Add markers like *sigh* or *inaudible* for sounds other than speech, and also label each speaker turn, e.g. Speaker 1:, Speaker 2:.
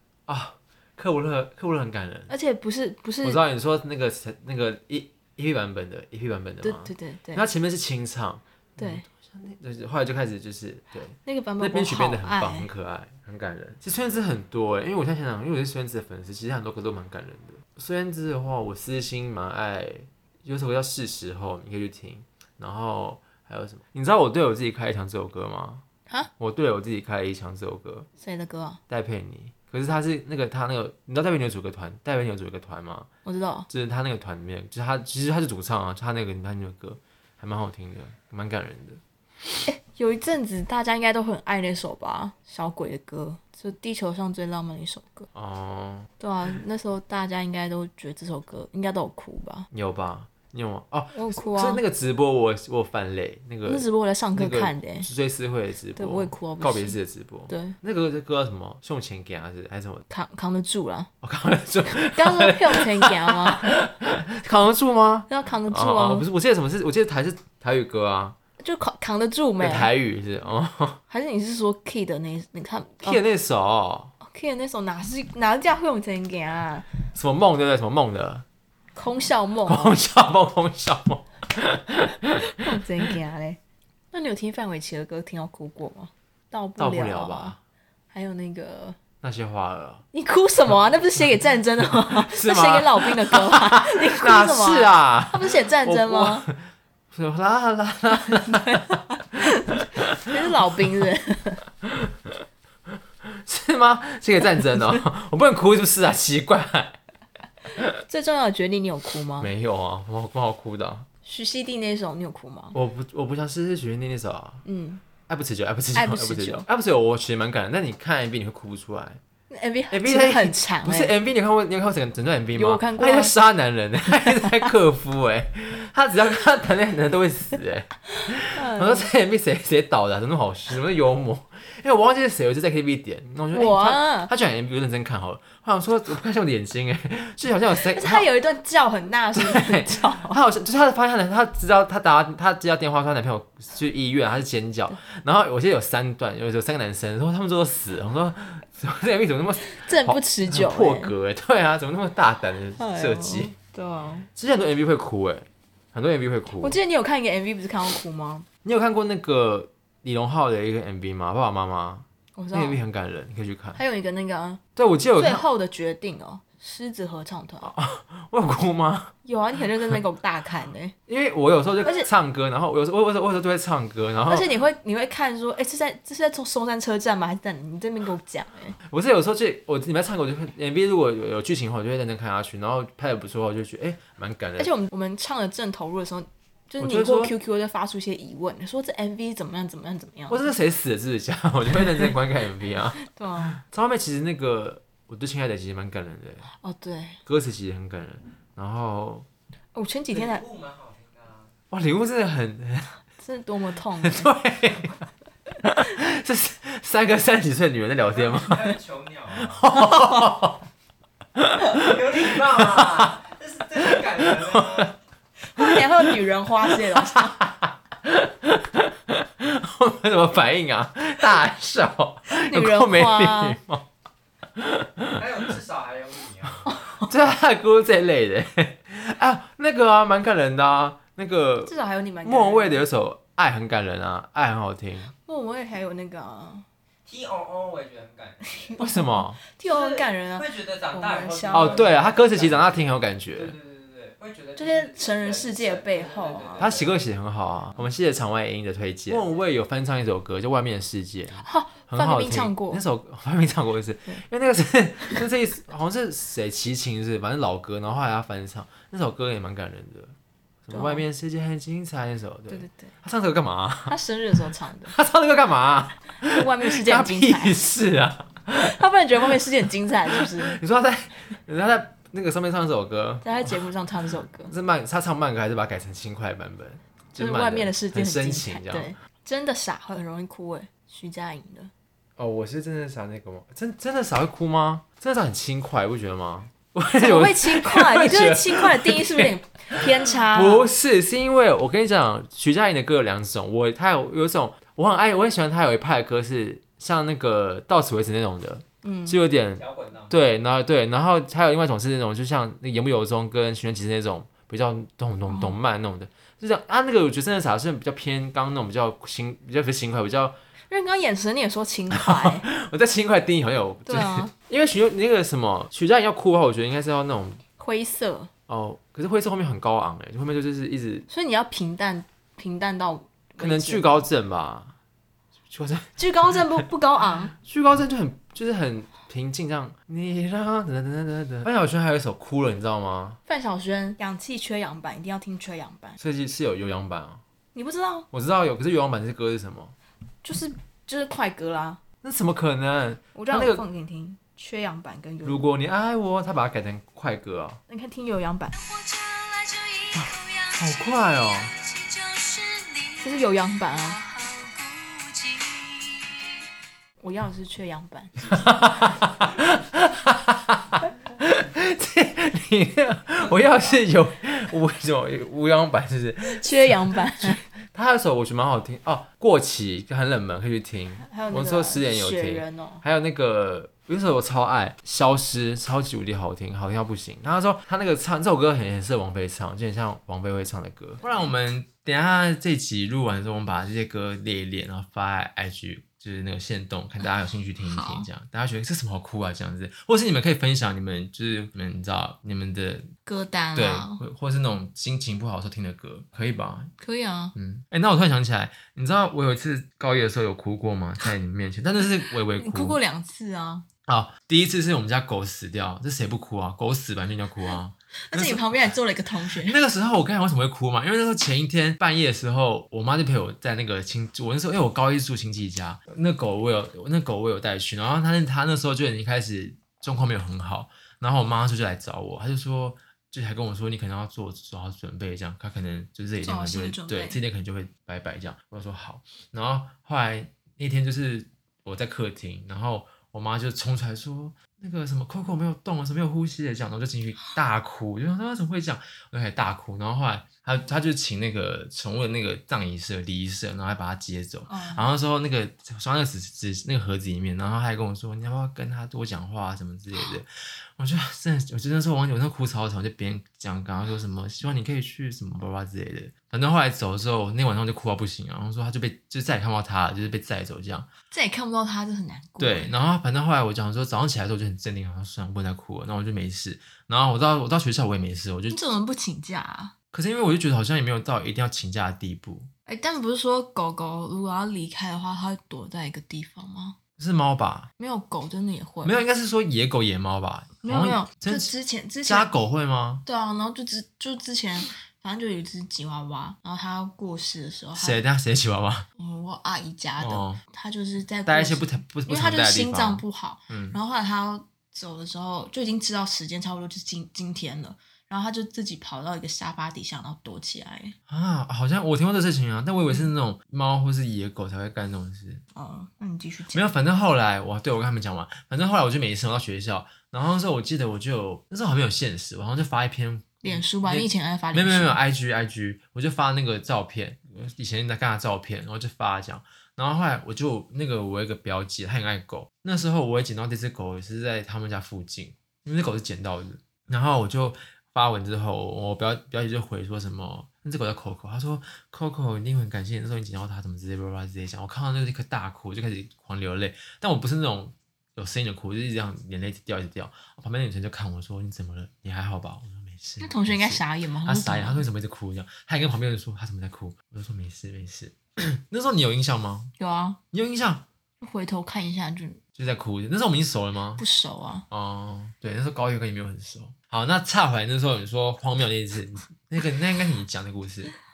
Speaker 1: 克伍勒，克伍勒很感人。
Speaker 2: 而且不是不是
Speaker 1: 我知，道你说那个那个一一 P 版本的，一 P 版本的
Speaker 2: 对
Speaker 1: 吗？
Speaker 2: 对对对
Speaker 1: 他前面是清唱，
Speaker 2: 对，
Speaker 1: 就是后来就开始就是对，
Speaker 2: 那个版
Speaker 1: 那
Speaker 2: 本
Speaker 1: 编
Speaker 2: 我
Speaker 1: 曲编
Speaker 2: 好
Speaker 1: 的很棒，很
Speaker 2: 爱。
Speaker 1: 可爱，很感人。其实孙燕姿很多哎，因为我现在想想，因为我是孙燕姿的粉丝，其实很多歌都蛮感人的。孙燕姿的话，我私心蛮爱，有首歌叫《是时候》，你可以去听。然后还有什么？你知道我对我自己开了一枪这首歌吗？
Speaker 2: 啊？
Speaker 1: 我对我自己开了一枪这首歌，
Speaker 2: 谁的歌啊？
Speaker 1: 戴佩妮。可是他是那个他那个，你知道戴佩妮有组个团，戴佩妮有组一个团吗？
Speaker 2: 我知道，
Speaker 1: 就是他那个团里面，就是他其实他是主唱啊，就他那个他那个歌还蛮好听的，蛮感人的。
Speaker 2: 有一阵子大家应该都很爱那首吧，小鬼的歌，就地球上最浪漫的一首歌。
Speaker 1: 哦，
Speaker 2: 对啊，那时候大家应该都觉得这首歌应该都有哭吧？
Speaker 1: 你有吧？你有吗？哦，
Speaker 2: 我有哭
Speaker 1: 所以
Speaker 2: 啊
Speaker 1: 那！个直播我我有翻泪，那个
Speaker 2: 那直播我在上课
Speaker 1: 那个
Speaker 2: 看的欸、
Speaker 1: 追思会的直播，
Speaker 2: 对我也哭到不行
Speaker 1: 告别式的直播，
Speaker 2: 对，
Speaker 1: 那个这歌叫什么？送钱给啊还是还是什么？ *laughs*
Speaker 2: 扛扛得住啦。
Speaker 1: 我扛得住，
Speaker 2: 刚刚说票钱给吗？ *laughs*
Speaker 1: 扛得住吗？
Speaker 2: 要扛得住
Speaker 1: 哦哦，
Speaker 2: 啊
Speaker 1: 不，是，我记得什么是？我记得台是台语歌啊，
Speaker 2: 就扛扛得住没
Speaker 1: 对？台语是哦 *laughs*
Speaker 2: 还是你是说 Key 的那？你看
Speaker 1: ，K 的那首、
Speaker 2: 哦 Key 的那首哪是哪是叫会用钱给啊？
Speaker 1: 什么梦对不对？什么梦的？
Speaker 2: 空笑梦
Speaker 1: *laughs*
Speaker 2: 啊
Speaker 1: 空，笑梦，空笑
Speaker 2: *laughs*
Speaker 1: 梦。
Speaker 2: 用钱给嘞。那你有听范玮琪的歌听到哭过吗？到不
Speaker 1: 到不
Speaker 2: 了
Speaker 1: 了
Speaker 2: 啊
Speaker 1: 吧？
Speaker 2: 还有那个，
Speaker 1: 那些花儿哦，
Speaker 2: 你哭什么啊？那不是写给战争的吗？
Speaker 1: *laughs* 是
Speaker 2: *laughs* 那
Speaker 1: 吗
Speaker 2: 写给老兵的歌
Speaker 1: *laughs*
Speaker 2: 吗？你哭
Speaker 1: 哪
Speaker 2: 什么、
Speaker 1: 是？啊？
Speaker 2: 他不是写战争吗？
Speaker 1: 什
Speaker 2: 啊
Speaker 1: *laughs* 么啦啦
Speaker 2: 你是老兵是
Speaker 1: 是吗？这个战争哦， *laughs* 我不能哭是不是啊？奇怪，
Speaker 2: 不是最重要的决定，你有哭吗？
Speaker 1: 没有啊，我我好哭的啊、
Speaker 2: 徐熙娣那首你有哭吗？
Speaker 1: 我不我不像是是许愿那那首、啊。
Speaker 2: 嗯
Speaker 1: 爱不持久，爱不持久，
Speaker 2: 爱不持久
Speaker 1: 爱不持久，我其实蛮感人，但你看 MV 你会哭不出来。
Speaker 2: 那，MV 那
Speaker 1: MV
Speaker 2: 真的很长
Speaker 1: 不
Speaker 2: 哎、
Speaker 1: 是 MV，你有看过你有看过整整段 MV 吗？
Speaker 2: 有我看过啊
Speaker 1: 他一直在杀男人，他一直在克夫，哎，他只要跟他谈恋爱，男人都会死，哎。
Speaker 2: 嗯
Speaker 1: 我说这 MV 谁谁导的啊、怎么那么好笑，怎么那么幽默？因为我忘记是谁，我就在 KTV 点，那我就
Speaker 2: 我
Speaker 1: 哎
Speaker 2: 啊
Speaker 1: 他他居然 MV 认真看好了，我想说我不看向我的眼睛，哎，就好像有谁，
Speaker 2: 但是他有一段叫很大声的
Speaker 1: *laughs*
Speaker 2: 叫，
Speaker 1: 她好像就是她发现她男，她知道她打她接到电话说她男朋友去医院，她是尖叫。然后我记得有三段，有有三个男生，然后他们说都死了。我说怎么这 MV 怎么那么欸
Speaker 2: 这很不持久、欸
Speaker 1: 很 *laughs* 破格、欸？对啊，怎么那么大胆的
Speaker 2: 哎呦
Speaker 1: 设计？
Speaker 2: 对啊，
Speaker 1: 之前很多 MV 会哭哎、很多 MV 会哭
Speaker 2: 我。记得你有看一个 MV，不是看到哭吗？
Speaker 1: 你有看过那个李荣浩的一个 MV 吗？爸爸妈妈，
Speaker 2: 我知道
Speaker 1: 那，个 MV 很感人，你可以去看。
Speaker 2: 还有一个那个啊
Speaker 1: 对，我记得有
Speaker 2: 最
Speaker 1: 看，哦
Speaker 2: 后的决定哦，狮子合唱团
Speaker 1: 我有哭吗？
Speaker 2: 有啊，你很认真在给我大看欸呢、
Speaker 1: 因为我有时候
Speaker 2: 而且
Speaker 1: 就唱歌，然后我有时候我我有时候我有时候就会唱歌，然后
Speaker 2: 而且你会你会看说，哎、这是在这是在中松山车站吗？还是在你这边给我讲、哎，
Speaker 1: 我是有时候就我你们唱歌，我就会 MV 如果有有剧情的话，我就会认真看下去，然后拍的不错，我就觉得哎蛮、感人
Speaker 2: 而且。我们我们唱的正投入的时候，就是
Speaker 1: 我
Speaker 2: 你
Speaker 1: 觉得
Speaker 2: 或
Speaker 1: 说
Speaker 2: QQ 在发出一些疑问，你说这 MV 怎么样怎么样怎么样
Speaker 1: 我？这是谁死的自己家，我就会认真观看 MV 啊。
Speaker 2: 对啊，
Speaker 1: 这方面其实那个我对亲爱的其实蛮感人的，
Speaker 2: 哦对，
Speaker 1: 歌词其实很感人。然后
Speaker 2: 我前几天才
Speaker 3: 啊
Speaker 1: 哇，礼物真的很 *laughs*
Speaker 2: 真的多么痛、 *laughs*
Speaker 1: 这是三个三十几岁的女人在聊
Speaker 2: *laughs*
Speaker 1: 天吗？
Speaker 3: 还有囚鸟啊。 *laughs* 有礼貌啊！这是这是感人啊！
Speaker 2: 后面会有女人花之类的东西，
Speaker 1: 我们怎么反应啊？大笑，*laughs*
Speaker 2: 女
Speaker 1: 有够没
Speaker 2: 人花
Speaker 1: 礼貌，
Speaker 3: 还有至少还有你啊！
Speaker 1: 这大姑这一类的 *laughs* 啊，那个啊蛮感人的啊，那个
Speaker 2: *laughs* 至少还有你们
Speaker 1: 莫文蔚的有一首《爱》很感人啊，《爱》很好听，
Speaker 2: 莫文蔚还有那
Speaker 1: *laughs*
Speaker 2: 个、啊，
Speaker 3: T O O 我也觉得很感人，
Speaker 1: 为什么？
Speaker 2: 就很感人啊，
Speaker 3: 会觉得长大以后
Speaker 2: 我们
Speaker 1: 哦，对了，他歌词其实长大挺有感
Speaker 3: 对对
Speaker 1: 觉，
Speaker 3: 对对对，会觉得
Speaker 2: 这些成人世界背后啊
Speaker 1: 他写歌写得很好啊。我们谢谢场外音的推荐，莫文蔚有翻唱一首歌叫《外面的世界》，很
Speaker 2: 范
Speaker 1: 好
Speaker 2: 冰冰
Speaker 1: 听。
Speaker 2: 唱过
Speaker 1: 那首范冰冰唱过一次，因为那个是 *laughs* 就这一次好像是谁齐秦是不是，反正老歌，然后后来他翻唱那首歌也蛮感人的，什
Speaker 2: 对
Speaker 1: 么
Speaker 2: 啊
Speaker 1: 《外面的世界很精彩》那首，对
Speaker 2: 对对对，
Speaker 1: 他唱这个干嘛？啊
Speaker 2: 他生日的时候唱的，
Speaker 1: *laughs* 他唱这个干嘛？
Speaker 2: 就外面世界
Speaker 1: 干
Speaker 2: 很
Speaker 1: 他
Speaker 2: 精
Speaker 1: 屁
Speaker 2: 彩，
Speaker 1: 事啊！
Speaker 2: 他不
Speaker 1: *laughs*
Speaker 2: 然觉得外面世界很精彩是不是？
Speaker 1: 你说他在人家在那个上面唱这首歌，
Speaker 2: 在他节目上唱这首
Speaker 1: *laughs*
Speaker 2: 歌，
Speaker 1: 是慢，他唱慢歌还是把它改成轻快版本？
Speaker 2: 就是
Speaker 1: 慢
Speaker 2: 外面的世界
Speaker 1: 很
Speaker 2: 精
Speaker 1: 深
Speaker 2: 彩，
Speaker 1: 情这样。
Speaker 2: 对，真的傻会很容易哭哎，徐佳莹
Speaker 1: *laughs*
Speaker 2: 的，
Speaker 1: 哦，我是真的傻那个吗？真真的傻会哭吗？真的傻很轻快，不觉得吗？我
Speaker 2: 怎么会轻
Speaker 1: *laughs*
Speaker 2: 快？
Speaker 1: 我
Speaker 2: 你
Speaker 1: 也觉得
Speaker 2: 对轻快的定义是不是有点偏差？
Speaker 1: 不是，是因为我跟你讲，徐佳莹的歌有两种，我她有有一种我很爱，我很喜欢她有一派的歌是像那个到此为止那种的，
Speaker 2: 嗯，
Speaker 1: 是有点
Speaker 3: 摇滚浪，
Speaker 1: 对，然后对，然后还有另外一种是那种，就像那个言不由衷跟寻人启事那种比较懂
Speaker 2: 哦
Speaker 1: 懂懂慢那种的，就这样啊。那个我觉得真的傻是比较偏刚刚那种比较轻，比较不是轻快，比较
Speaker 2: 因为刚刚眼神你也说
Speaker 1: *laughs*
Speaker 2: 轻快，
Speaker 1: 我在轻快定义好像有，
Speaker 2: 对啊，
Speaker 1: 因为许那个什么许佳莹要哭的话，我觉得应该是要那种
Speaker 2: 灰色，
Speaker 1: 哦，可是灰色后面很高昂哎，后面就是一直
Speaker 2: 所以你要平淡平淡到
Speaker 1: 可能惧高症吧，惧高症
Speaker 2: 居高症不不高昂，
Speaker 1: 惧高症就很就是很平静这样，你让等等等等，范晓萱还有一首哭了，你知道吗？
Speaker 2: 范晓萱氧气缺氧版一定要听缺氧版，
Speaker 1: 设计是有有氧版啊，
Speaker 2: 你不知道
Speaker 1: 我知道有，可是有氧版这歌是什么？
Speaker 2: 就是就是快歌啦，
Speaker 1: 那怎么可能？
Speaker 2: 我让
Speaker 1: 他那
Speaker 2: 我
Speaker 1: 个
Speaker 2: 放给你听，缺氧版跟有，
Speaker 1: 如果你爱我，他把它改成快歌啊，
Speaker 2: 你看听有氧版，
Speaker 1: 好快哦！
Speaker 2: 这是有氧版啊。我要的是缺氧 *laughs* 版，
Speaker 1: 你我要是有我什么无氧版，是不是？
Speaker 2: 缺氧 *laughs* 版，
Speaker 1: 他的首我觉得蛮好听哦，过期很冷门，可以去听。
Speaker 2: 还有那
Speaker 1: 我
Speaker 2: 个
Speaker 1: 说十点有
Speaker 2: 雪
Speaker 1: 听
Speaker 2: 人哦，
Speaker 1: 还有那个有一首我超爱，《消失》，超级无敌好听，好听到不行。然后他说他那个唱这首歌很很适合王菲唱，就很像王菲会唱的歌。不然我们等一下这集录完之后，我们把这些歌列一列，然后发在 IG。就是那个线动，看大家有兴趣听一
Speaker 2: 好
Speaker 1: 听，这样大家觉得这什么好哭啊，这样子，或是你们可以分享你们就是你们你知道你们的
Speaker 2: 歌单啊
Speaker 1: 对，或或是那种心情不好的时候听的歌，可以吧？
Speaker 2: 可以啊，
Speaker 1: 嗯，哎、那我突然想起来，你知道我有一次高一的时候有哭过吗？在你们面前，但那是微微
Speaker 2: 你哭过两次啊，
Speaker 1: 好，第一次是我们家狗死掉，这谁不哭啊？狗死完全要哭啊！
Speaker 2: 而且你旁边还坐了一个同学，
Speaker 1: 那个时候我跟你讲为什么会哭嘛，因为那时候前一天半夜的时候，我妈就陪我在那个亲，我那时候因为我高一住亲戚家，那狗我有那狗我有带去，然后它它那时候就已经开始状况没有很好，然后我妈就就来找我，她就说。就还跟我说，你可能要做做好准备，这样她可能就是这一
Speaker 2: 做
Speaker 1: 天
Speaker 2: 好
Speaker 1: 可能就
Speaker 2: 心理
Speaker 1: 会
Speaker 2: 准备
Speaker 1: 对这一天可能就会拜拜这样。我说好，然后后来那天就是我在客厅，然后我妈就冲出来说那个什么 Coco 没有动啊，什么没有呼吸的这样，然后我就进去大哭，就想说她怎么会这样，我就开始大哭，然后后来。他他就请那个宠物的那个葬仪社、礼仪社，然后还把他接走。
Speaker 2: 嗯，
Speaker 1: 然后之后那个装那个纸纸那个盒子里面，然后他还跟我说你要不要跟他多讲话啊什么之类的。我就 *laughs* 真的，我真的说忘记，我那哭超惨，我就边讲刚刚说什么，希望你可以去什么爸爸之类的。反正后来走的时候，那晚上我就哭到不行啊，然后说他就被就再也看不到他了，就是被载走这样。
Speaker 2: 这也看不到他，这很难过。
Speaker 1: 对，，然后反正后来我讲说早上起来的时候我就很镇定，然后算了，不能再哭了，然后我就没事。然后我到我到学校我也没事，我就
Speaker 2: 你怎么不请假啊？
Speaker 1: 可是因为我就觉得好像也没有到一定要请假的地步。
Speaker 2: 哎，但不是说狗狗如果要离开的话，它会躲在一个地方吗？
Speaker 1: 是猫吧？
Speaker 2: 没有狗真的也会
Speaker 1: 没有，应该是说野狗、野猫吧？
Speaker 2: 没有没
Speaker 1: 好
Speaker 2: 有
Speaker 1: 像，
Speaker 2: 就
Speaker 1: 真
Speaker 2: 之前之前
Speaker 1: 家狗会吗？
Speaker 2: 对啊，然后就之就之前反正就有一只吉娃娃，然后它过世的时候，它
Speaker 1: 谁？等下谁喜欢吗？
Speaker 2: 嗯，我阿姨家的，
Speaker 1: 哦
Speaker 2: 它就是在
Speaker 1: 待在一些
Speaker 2: 过世
Speaker 1: 不常不
Speaker 2: 因
Speaker 1: 不
Speaker 2: 为他
Speaker 1: 常待
Speaker 2: 就是
Speaker 1: 的
Speaker 2: 心
Speaker 1: 地
Speaker 2: 脏
Speaker 1: 方。
Speaker 2: 不好，
Speaker 1: 嗯，
Speaker 2: 然后后来他要走的时候就已经知道时间差不多就是今今天了，然后他就自己跑到一个沙发底下，然后躲起来。
Speaker 1: 啊，好像我听过这事情啊，但我以为是那种猫或是野狗才会干这种事。
Speaker 2: 哦，那你继续讲。
Speaker 1: 没有，反正后来我对我跟他们讲完，反正后来我就每一次我到学校，然后那时候我记得我就有那时候还没有现实，我好像就发一篇
Speaker 2: 脸书吧，
Speaker 1: 那
Speaker 2: 你以前爱发
Speaker 1: 没
Speaker 2: 脸
Speaker 1: 有没
Speaker 2: 书，
Speaker 1: 有没有，IG IG，我就发那个照片，我以前在干他照片，然后就发这样。然后后来我就那个我有一个表姐，她很爱狗，那时候我也捡到这只狗，也是在他们家附近，因为那狗是捡到的。然后我就发文之后，我表表姐就回说什么，那只狗叫 Coco，她说 Coco 一定很感谢你那时候你捡到它，怎么之类巴拉巴拉之类讲。我看到那立刻大哭，我就开始狂流泪，但我不是那种有声音的哭，我就是一直这样眼泪一直掉一直掉。我旁边的女生就看我说你怎么了？你还好吧？我说没事。
Speaker 2: 那同学应该
Speaker 1: 没事
Speaker 2: 傻眼吧？
Speaker 1: 他啊傻眼，他
Speaker 2: 他
Speaker 1: 说你怎么一直哭这样？他还跟旁边人说他怎么在哭，我就说没事没事。 *clears throat* 那时候你有印象吗？
Speaker 2: 有啊，
Speaker 1: 你有印象？
Speaker 2: 就回头看一下就
Speaker 1: 就在哭。那时候我们已经熟了吗
Speaker 2: 不？熟啊。
Speaker 1: 哦、对，那时候高一跟你没有很熟。好，那岔回来那时候你说荒谬那一次，那个那应该是你讲的故事。